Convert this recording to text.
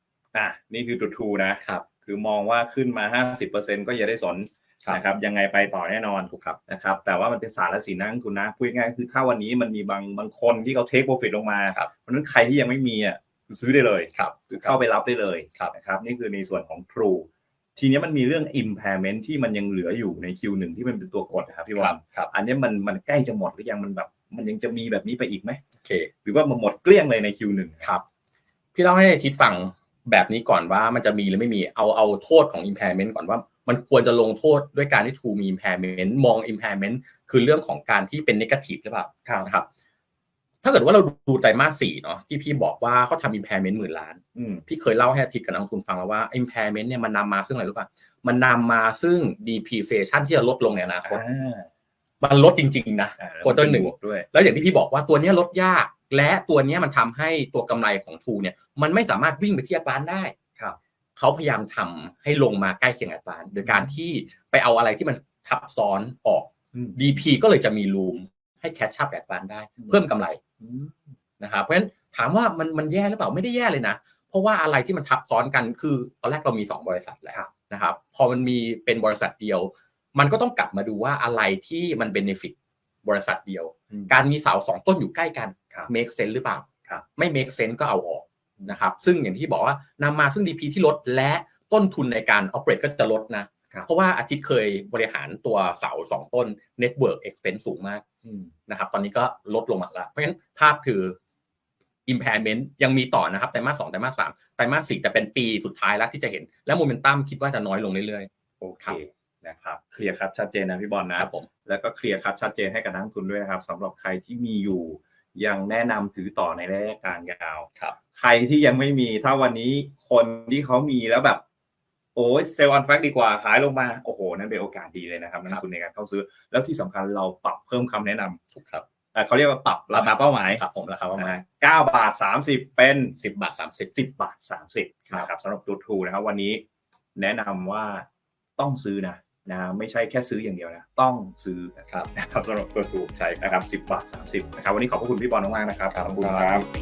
อะนี่คือตัวทูนะครับคือมองว่าขึ้นมา 50%ก็อย่าได้สนครับนะครับยังไงไปต่อแน่นอนถูกครับนะครับแต่ว่ามันเป็นสารและสีนักลงทุนนะพูดง่ายๆคือถ้าวันนี้มันมีบางบางคนที่เขาเทคโปรฟิตลงมาครับเพราะฉะนั้นใครที่ยังไม่มีอะคือซื้อได้เลยครับคือเข้าไปรับได้เลยครับนะครับนี่คือในส่วนของ True ทีนี้มันมีเรื่อง impairment ที่มันยังเหลืออยู่ใน Q1 ที่มันเป็นตัวกดนะครับพี่บอครัลบครับอันนี้มันมันใกล้จะหมดหรือยังมันแบบ มันยังจะมีแบบนี้ไปอีกไหมโอเค หรือว่ามันหมดเกลี้ยงเลยใน Q1 ครับ พี่เล่าให้ทิศฟังแบบนี้ก่อนว่ามันจะมีหรือไม่มีเอาเอาโทษของ impairment ก่อนว่า มันควรจะลงโทษด้วยการที่ทูมี impairment มอง impairment คือเรื่องของการที่เป็น negative หรือเปล่าครับนะครับถ้าเกิดว่าเราดูไตรมาสสี่เนาะที่พี่บอกว่าเขาทำ impairment หมื่นล้านอืมพี่เคยเล่าให้อาทิตย์กับนักลงทุนฟังแล้วว่า impairment เนี่ยมันนำมาซึ่งอะไรรู้ป่ะมันนำมาซึ่ง depreciation ที่จะลดลงในอนาคตอ่า มันลดจริง ๆ นะอ่าแล้วควอเตอร์หนึ่งบวกด้วย แล้วอย่างที่พี่บอกว่าตัวเนี้ยลดยาก และตัวเนี้ยมันทำให้ตัวกำไรของทูเนี่ย มันไม่สามารถวิ่งไปที่แอดวานได้ครับเขาพยายามทำให้ลงมาใกล้เคียงแอดวานโดยการที่ไปเอาอะไรที่มันทับซ้อนออกอืม DP ก็เลยจะมีรูมให้แคชชัพแอดวานได้ เพิ่มกำไรอืมนะครับเพราะฉะนั้นถามว่ามันมันแย่หรือเปล่าไม่ได้แย่เลยนะ เพราะว่าอะไรที่มันทับซ้อนกันคือตอนแรกเรามี 2 บริษัทแล้วนะครับ พอมันมีเป็นบริษัทเดียว มันก็ต้องกลับมาดูว่าอะไรที่มันเบนฟิตบริษัทเดียวอืมการมีเสาสองต้นอยู่ใกล้กันครับ make sense หรือเปล่าครับไม่ make sense ก็เอาออกนะครับ ซึ่งอย่างที่บอกว่านำมาซึ่ง DP ที่ลดและต้นทุนในการ operate ก็จะลดนะครับเพราะว่าอาทิตย์เคยบริหารตัวเสาสองต้น network expense สูงมากอืมนะครับ ตอนนี้ก็ลดลงมาแล้วเพราะฉะนั้นภาพคือ impairment ยังมีต่อนะครับ ไตรมาสสองไตรมาสสามไตรมาสสี่จะเป็นปีสุดท้ายแล้วที่จะเห็น และโมเมนตัมคิดว่าจะน้อยลงเรื่อยโอเคครับ นะครับเคลียร์ครับชัดเจนนะพี่บอลๆนะครับผมแล้วก็เคลียร์ครับชัดเจนให้กับนักลงทุนด้วยนะครับสำหรับใครที่มีอยู่ยังแนะนำถือต่อในระยะกลางยาวครับ ใครที่ยังไม่มีถ้าวันนี้คนที่เขามีแล้วแบบ โอ้ยเซลล์ออนแฟกดีกว่าขายลงมาโอ้โหนั่นเป็นโอกาสดีเลยนะครับนักลงทุนในการเข้าซื้อ แล้วที่สำคัญเราปรับเพิ่มคำแนะนำถูกครับเอ่อเขาเรียกว่าปรับราคาเป้าหมายครับผมราคาประมาณนะเก้าบาทสามสิบเป็นสิบบาทสามสิบสิบบาทสามสิบครับนะครับสำหรับตัวทูนะครับวันนี้ แนะนำว่าต้องซื้อนะ นะไม่ใช่แค่ซื้ออย่างเดียวนะ ต้องซื้อครับนะครับสำหรับตัวทูใช่ครับนะครับสิบบาทสามสิบนะครับ วันนี้ขอบพระคุณพี่บอลมากๆนะครับครับขอบคุณคครัรับ